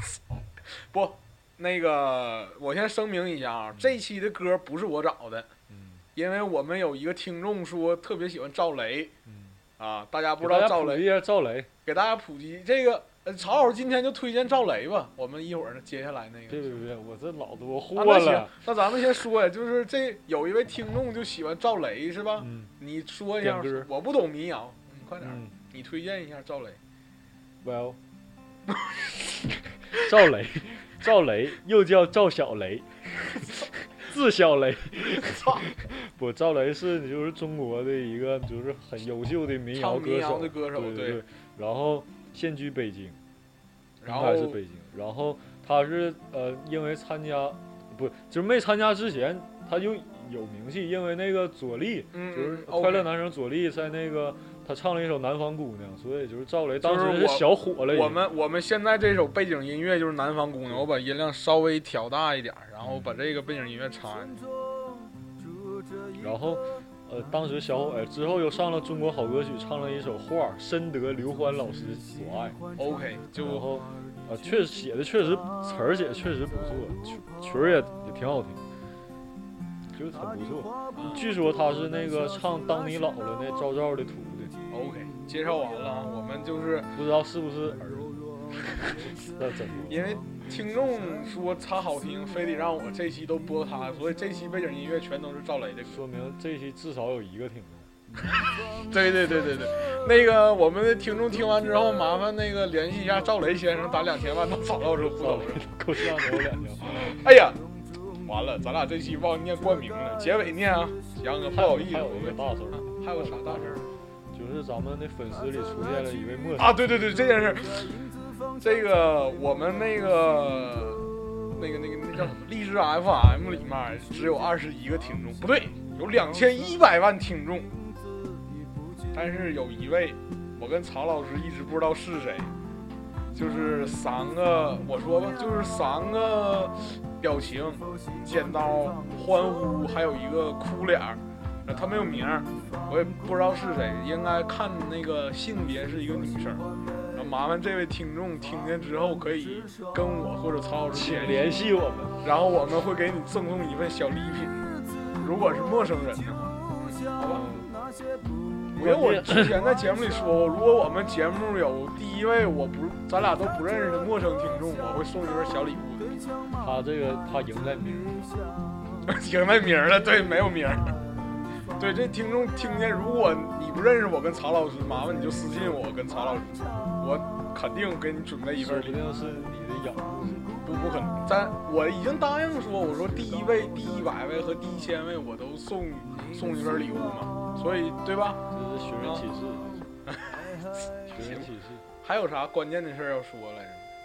不，那个我先声明一下啊，这期的歌不是我找的，嗯因为我们有一个听众说特别喜欢赵雷嗯，啊，大家不不知道赵赵雷，雷下赵雷，给大家普及这个。呃，曹老师今天就推荐赵雷吧，我们一会儿接下来那个别。别别，我这脑子我啊，豁那行了，，那咱们先说呀，就是这有一位听众就喜欢赵雷是吧？嗯你说一下点歌，我不懂民谣，你快点儿，嗯你推荐一下赵雷。 ，Well，赵雷，赵雷又叫赵小雷， 字小 雷，操，不，赵雷是就是中国的一个就是很优秀的民谣唱民歌谣手，的歌手，对，然后现居北京，然应该是后北京，然后他是呃因为参加不就是没参加之前他就有名气，因为那个左立嗯，就是嗯快乐 OK 男声左立在那个他唱了一首《南方姑娘》，所以就是赵雷当就时是是我小火了已经。我们我们现在这首背景音乐就是《南方姑娘》，我把音量稍微调大一点儿，然后把这个背景音乐插进去。然后，呃，当时小火、哎、之后又上了《中国好歌曲》，唱了一首《画儿》，深得刘欢老师所爱。 OK，就然后，呃，确实写的确实词儿写得确实不错，曲曲儿也也挺好听，就是很不错。据说他是那个唱《当你老了》那赵照的徒弟， OK，介绍完了啊，我们就是不知道是不是儿子？那真不知道因为听众说他好听，非得让我这期都播他，所以这期背景音乐全都是赵雷的歌。说明这期至少有一个听众。对对对对对，那个我们的听众听完之后，麻烦那个联系一下赵雷先生，打两千万到草到这不赵倒雷是。够呛的，我感觉。哎呀，完了，咱俩这期忘念冠名了，结尾念啊，杨哥不好意思，还有我一个们大事儿，还有啥大事儿？就是咱们的粉丝里出现了一位陌生人。啊，对对对，这件事儿，这个我们那个那个那个那叫什么荔枝 FM 里面只有二十一个听众，不对，有两千一百万听众，但是有一位，我跟曹老师一直不知道是谁，就是三个，我说吧，就是三个表情，剪刀、欢呼，还有一个哭脸儿。啊他没有名儿，我也不知道是谁，应该看那个性别是一个女生。然后麻烦这位听众听见之后可以跟我或者曹老师请联系，联系我们。然后呃我们会给你赠送一份小礼品。如果是陌生人的话，好吧？因为我之前在节目里说过，如果我们节目有第一位我不咱俩都不认识的陌生听众，我会送一份小礼物的。他这个他赢在名儿，听没名儿了，对，没有名儿。对，这听众听见，如果你不认识我跟曹老师，麻烦你就私信我跟曹老师，我肯定给你准备一说份不礼物。定是你的养父。不，不可能，咱我已经答应说，我说第一位、第一百位和第一千位我都送送一份礼物嘛，所以对吧？这是寻人启事，哦寻人启事。还有啥关键的事儿要说来着？